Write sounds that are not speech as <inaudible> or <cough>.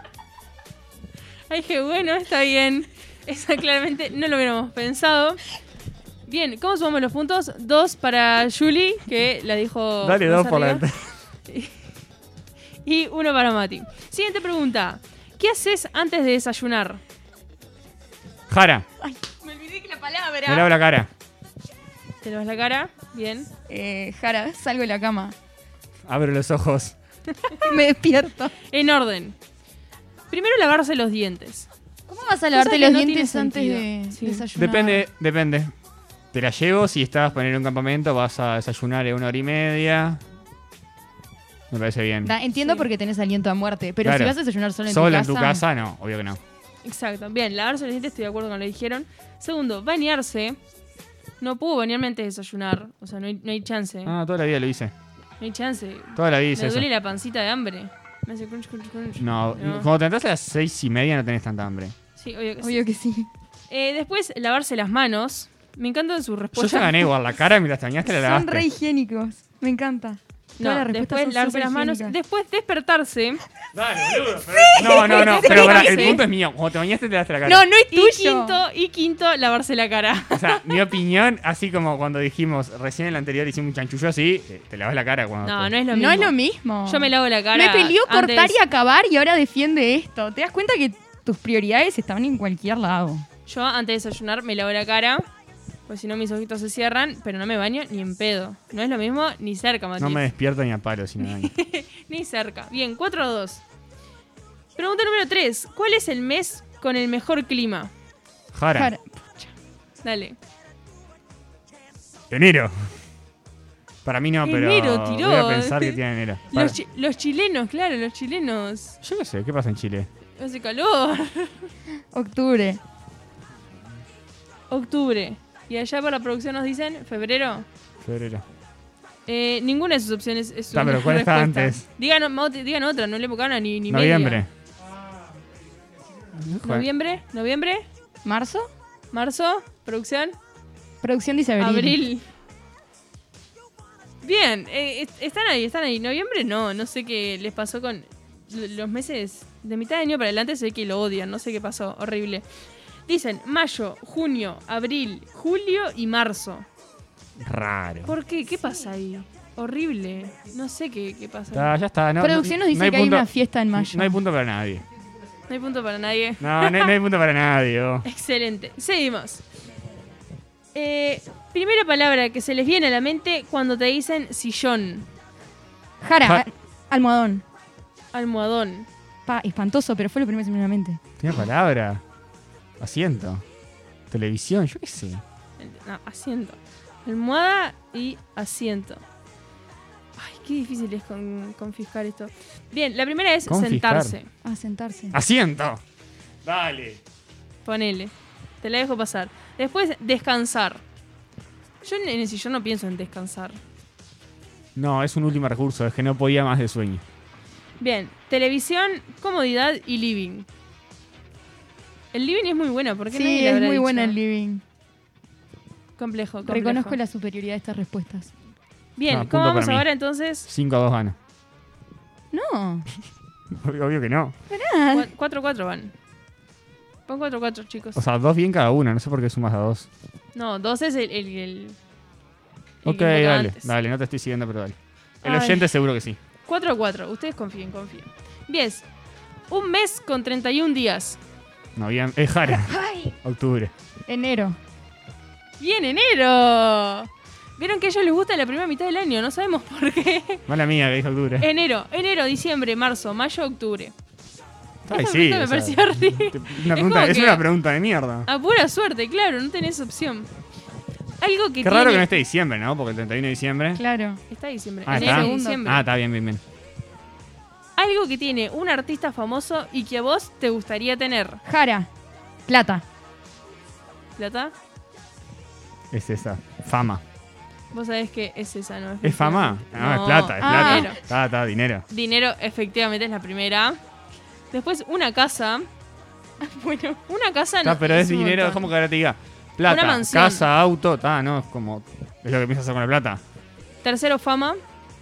Ay, dije, bueno, está bien. <laughs> Esa claramente no lo hubiéramos pensado. Bien, ¿cómo sumamos los puntos? Dos para Julie, que la dijo. Dale más dos por la arriba, ventana. Y uno para Mati. Siguiente pregunta. ¿Qué haces antes de desayunar? Jara, Me olvidé que la me lavo palabra. la cara. Te lavas la cara. Bien. <laughs> Eh, Jara, salgo de la cama. Abro los ojos. Me despierto. En orden. Primero lavarse los dientes. ¿Cómo vas a Cosa lavarte que los no tiene dientes antes de sentido. Sí. desayunar? Depende, depende. Te la llevo, si estás poner un campamento, vas a desayunar en una hora y media. Me parece bien. Da- entiendo Sí. porque tenés aliento a muerte, pero Claro. si vas a desayunar solo en Solo en tu tu casa, no, obvio que no. Exacto. Bien, lavarse los dientes, estoy de acuerdo con lo que dijeron. Segundo, bañarse. No puedo bañarme antes de desayunar. O sea, no hay, no hay chance. No Ah, toda la vida lo hice. hay chance. Toda la vida Me hice eso. duele la pancita de hambre. Me hace crunch, crunch, crunch. No, cuando te entras a las seis y media no tenés tanta hambre. Sí, obvio que sí. Obvio que sí. Eh, después, lavarse las manos. Me encanta su Yo respuesta. ya gané igual la cara, mientras te bañaste la Pues Son re lavaste. higiénicos. Me encanta. No, Todas las respuestas después, son lavarse súper las manos. higiénicas. Después, despertarse. Dale, boludo. No, no, <laughs> no, pero pará, el punto es mío. Cuando te bañaste te lavaste la cara. No, no es Y tuyo. quinto, y quinto, lavarse la cara. O sea, mi opinión, así como cuando dijimos recién en la anterior hicimos un chanchullo así, eh, te lavas la cara cuando. No, te- no es lo mismo. No es lo mismo. Yo me lavo la cara. Me peleó antes. cortar y acabar y ahora defiende esto. ¿Te das cuenta que tus prioridades estaban en cualquier lado? Yo antes de desayunar me lavo la cara, pues si no mis ojitos se cierran, pero no me baño ni en pedo. No es lo mismo ni cerca, Mati. No me despierto ni a palo <laughs> si no me baño. Ni cerca. Bien, 4 a 2. Pregunta número 3. ¿Cuál es el mes con el mejor clima? Jara, Jara. Dale. enero. Para mí no, pero Enero, tiró. voy a pensar que tiene enero. Para- Los, chi- los chilenos, claro, los chilenos. Yo qué sé, ¿qué pasa en Chile? Hace calor. <laughs> Octubre. Octubre. Y allá por la producción nos dicen febrero. Febrero. Eh, ninguna de sus opciones es Ah, una pero ¿cuál está respuesta. antes? Digan, Mau, te- digan otra, no le evocaron ni, ni media. Noviembre. Joder. Noviembre, noviembre, ¿Marzo? marzo, producción, Producción dice abril. abril. Bien, eh, est- están ahí, están ahí. Noviembre no, no sé qué les pasó con l- los meses de mitad de año para adelante, sé que lo odian, no sé qué pasó, horrible. Dicen mayo, junio, abril, julio y marzo. Raro. ¿Por qué? ¿Qué pasa ahí? Horrible. No sé qué, qué pasa. Está, ya está. No, Producción no- nos dice no hay que hay punto- una fiesta en mayo. No hay punto para nadie. No hay punto para nadie. No, no, hay- no hay punto para nadie. <laughs> vos. Excelente. Seguimos. Eh, primera palabra que se les viene a la mente cuando te dicen sillón, Jara, Ja- a- almohadón. almohadón. Pa, espantoso, pero fue lo primero que se me vino a la mente. Tiene palabra. Asiento. Televisión, yo qué sé. No, asiento. Almohada y asiento. Ay, qué difícil es con- confiscar esto. Bien, la primera es Confiscar. sentarse. A sentarse. ¡Asiento! Dale. Ponele. Te la dejo pasar. Después, descansar. Yo en en el sillón no pienso en descansar. No, es un último recurso, es que no podía más de sueño. Bien, televisión, comodidad y living. El living es muy bueno, porque nadie Sí, le es habrá muy dicho? buena el living. Complejo, complejo. Reconozco la superioridad de estas respuestas. Bien, No, Ah, punto ¿cómo vamos para mí. <laughs> ahora entonces? 5 a 2 gana. <laughs> No. Obvio, obvio que no. Cu- 4-4 van. Pon 4-4, chicos. O sea, dos bien cada una, no sé por qué sumas a dos. no, 2 es el... el, el- el Ok, que votaba dale, antes. dale, no te estoy siguiendo, pero dale. El Ay. oyente seguro que sí. 4-4, ustedes confíen, confíen. 10. Un mes con 31 días. No había. Es <laughs> Jara. eh, Octubre. Enero. ¡Y en enero! Vieron que a ellos les gusta la primera mitad del año, no sabemos por qué. <laughs> Mala mía que dijo octubre. Enero, enero, diciembre, marzo, mayo, octubre. Ay, esa sí. pregunta me o sea, pareció <laughs> horrible. te- Una pregunta, como es que- una pregunta de mierda. A pura suerte, claro, no tenés opción. Algo que Qué raro que no tiene- esté diciembre, ¿no? Porque el 31 de diciembre. Claro. Está diciembre. Ah, enero, ¿está? diciembre. Ah, está bien, bien, bien. Algo que tiene un artista famoso y que a vos te gustaría tener. Jara. Plata. ¿Plata? Es esa. Fama. Vos sabés que es esa, ¿no? ¿Es fama? No, es plata, es Ah. plata. Dinero. Está, está, dinero. Dinero, efectivamente, es la primera. Después, una casa. <laughs> Bueno, una casa Está, no, pero es un dinero, es montón. como que ahora te diga. Plata, Una mansión. casa, auto, está, no, es como. Es lo que piensas hacer con la plata. Tercero, fama.